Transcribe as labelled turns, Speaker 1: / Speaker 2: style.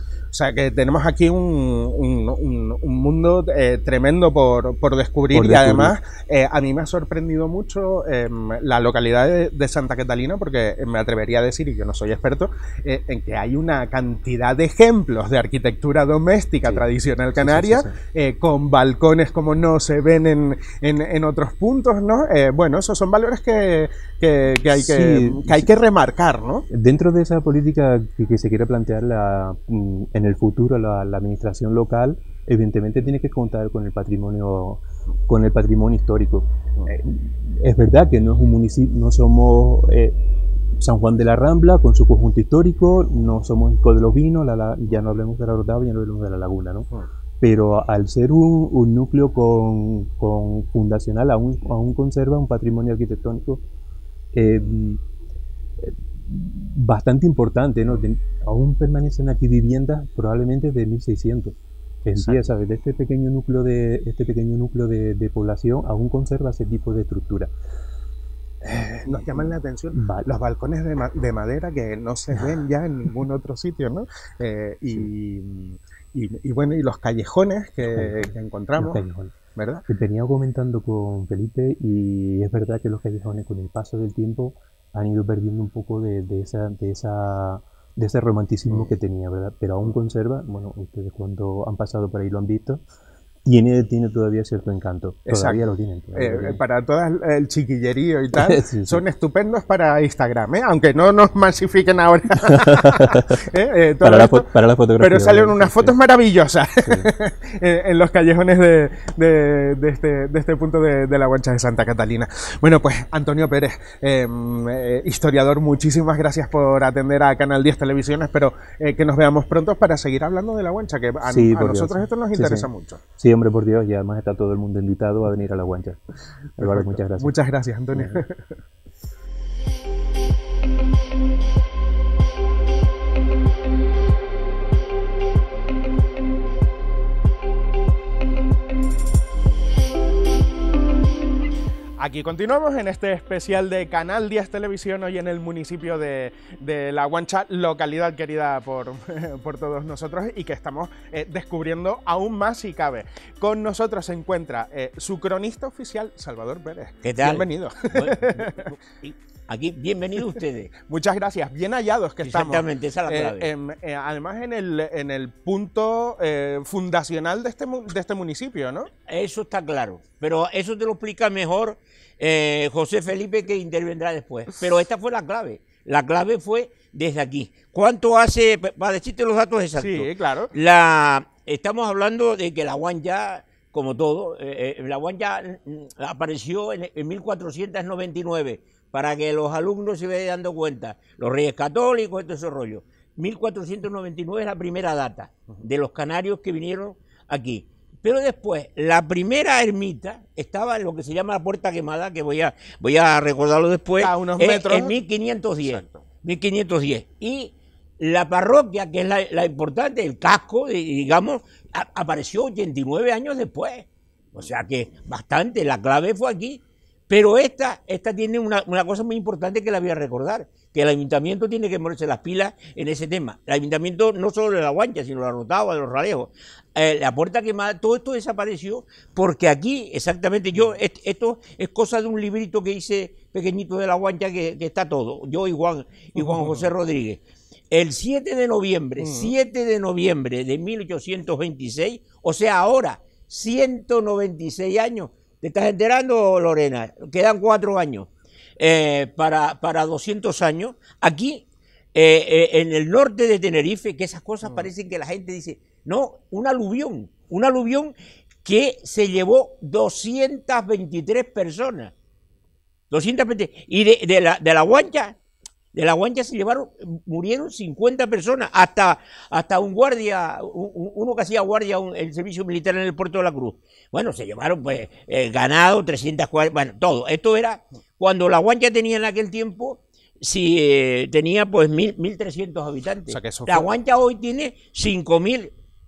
Speaker 1: O sea que tenemos aquí un, un- un- un mundo eh, tremendo por, por descubrir
Speaker 2: Por
Speaker 1: y
Speaker 2: descubrir.
Speaker 1: además eh, a mí me ha sorprendido mucho eh, la localidad de, de Santa Catalina porque me atrevería a decir, y yo no soy experto, eh, en que hay una cantidad de ejemplos de arquitectura doméstica
Speaker 2: Sí.
Speaker 1: tradicional
Speaker 2: sí,
Speaker 1: canaria
Speaker 2: sí.
Speaker 1: eh, con balcones como no se ven en, en- en otros puntos, ¿no? Eh, bueno, esos son valores que, que- que hay, que,
Speaker 2: Sí,
Speaker 1: que hay
Speaker 2: sí.
Speaker 1: que remarcar, ¿no?
Speaker 2: Dentro de esa política que, se quiere plantear la, mm, en el futuro la, la administración local, evidentemente tiene que contar con el patrimonio, con el patrimonio histórico. Eh, es verdad que no es un municipio, no somos eh, San Juan de la Rambla con su conjunto histórico, no somos Isco de los Vinos, la- la- ya no hablemos de la Rotava, ya no hablemos de la Laguna, ¿no? Pero al ser un, un núcleo con, con fundacional, aún, aún conserva un patrimonio arquitectónico eh, bastante importante, ¿no? Aún permanecen aquí viviendas probablemente de 1600. En día, ¿sabes? De este pequeño núcleo de este pequeño núcleo de, de población aún conserva ese tipo de estructura.
Speaker 1: Nos llaman la atención
Speaker 2: Vale.
Speaker 1: los balcones de, ma- de madera que no se ven ya en ningún otro sitio, ¿no? Eh, y, y- y bueno, y los callejones que, encontramos,
Speaker 2: Los callejones.
Speaker 1: ¿verdad?
Speaker 2: Venía comentando con Felipe y es verdad que los callejones con el paso del tiempo han ido perdiendo un poco de, de esa, de esa de ese romanticismo que tenía, ¿verdad? Pero aún conserva, bueno, ustedes cuando han pasado por ahí lo han visto, tiene, tiene todavía cierto encanto. Todavía
Speaker 1: Exacto.
Speaker 2: lo tienen. todavía lo
Speaker 1: Eh,
Speaker 2: tienen.
Speaker 1: para todo el chiquillerío y tal,
Speaker 2: Sí, sí.
Speaker 1: son estupendos para Instagram, ¿eh? aunque no nos masifiquen ahora. ¿Eh? Eh,
Speaker 2: para, la, para la fotografía.
Speaker 1: pero salen unas
Speaker 2: Sí,
Speaker 1: fotos maravillosas en, en los callejones de, de- de este, de este punto de, la Guancha de Santa Catalina. Bueno, pues Antonio Pérez, eh, historiador, muchísimas gracias por atender a Canal 10 Televisión. Espero eh, que nos veamos pronto para seguir hablando de la Guancha, que a, a nosotros esto nos interesa mucho.
Speaker 2: Sí, hombre, por Dios, y además está todo el mundo invitado a venir a la guancha. Álvaro, muchas gracias.
Speaker 1: Muchas gracias, Antonio. Aquí continuamos en este especial de Canal 10 Televisión, hoy en el municipio de, de La Guancha, localidad querida por, por todos nosotros y que estamos eh, descubriendo aún más si cabe. Con nosotros se encuentra eh, su cronista oficial, Salvador Pérez.
Speaker 3: ¿Qué tal?
Speaker 1: Bienvenido.
Speaker 3: Bueno, Aquí, bienvenidos ustedes.
Speaker 1: Muchas gracias, bien hallados que estamos.
Speaker 3: Exactamente, esa es la
Speaker 1: Eh,
Speaker 3: clave.
Speaker 1: em, eh, además, en el, en el punto fundacional de este, de este municipio, ¿no?
Speaker 3: Eso está claro. Pero eso te lo explica mejor eh, José Felipe que intervendrá después. Pero esta fue la clave. La clave fue desde aquí. ¿Cuánto hace, pa- para decirte los datos exactos?
Speaker 1: Sí, claro.
Speaker 3: La, estamos hablando de que la Guanya, como todo, eh, eh, la Guanya mm, apareció en, en 1499, para que los alumnos se vayan dando cuenta. Los reyes católicos, todo ese rollo. 1499 es la primera data de los canarios que vinieron aquí. Pero después, la primera ermita estaba en lo que se llama la Puerta Quemada, que voy a, voy a recordarlo después,
Speaker 1: A unos metros.
Speaker 3: en 1510.
Speaker 1: Exacto.
Speaker 3: 1510. Y la parroquia, que es la, la importante, el casco, di- digamos, a- apareció 89 años después. O sea que bastante, la clave fue aquí. Pero esta, esta tiene una, una cosa muy importante que la voy a recordar, que el ayuntamiento tiene que ponerse las pilas en ese tema. El ayuntamiento no solo de la Guancha, sino de la Rotava, de los Ralejos. Eh, la puerta quemada, todo esto desapareció porque aquí, exactamente, yo, est- esto es cosa de un librito que hice pequeñito de la Guancha que, que está todo, yo y Juan, y Juan José Rodríguez. El 7 de noviembre, 7 de noviembre de 1826, o sea, ahora, 196 años. ¿Te estás enterando, Lorena? Quedan cuatro años eh, para, para 200 años. Aquí, eh, eh, en el norte de Tenerife, que esas cosas parecen que la gente dice, no, un aluvión, un aluvión que se llevó 223 personas. 220. Y de, de la, de la guancha, de la guancha se llevaron, murieron 50 personas, hasta, hasta un guardia, un- un- uno que hacía guardia en el servicio militar en el puerto de la Cruz. Bueno, se llevaron pues eh, ganado, 340, bueno, todo. Esto era cuando la guancha tenía en aquel tiempo, si eh, tenía pues mil, 1.300 habitantes.
Speaker 1: O sea
Speaker 3: la guancha hoy tiene 5.000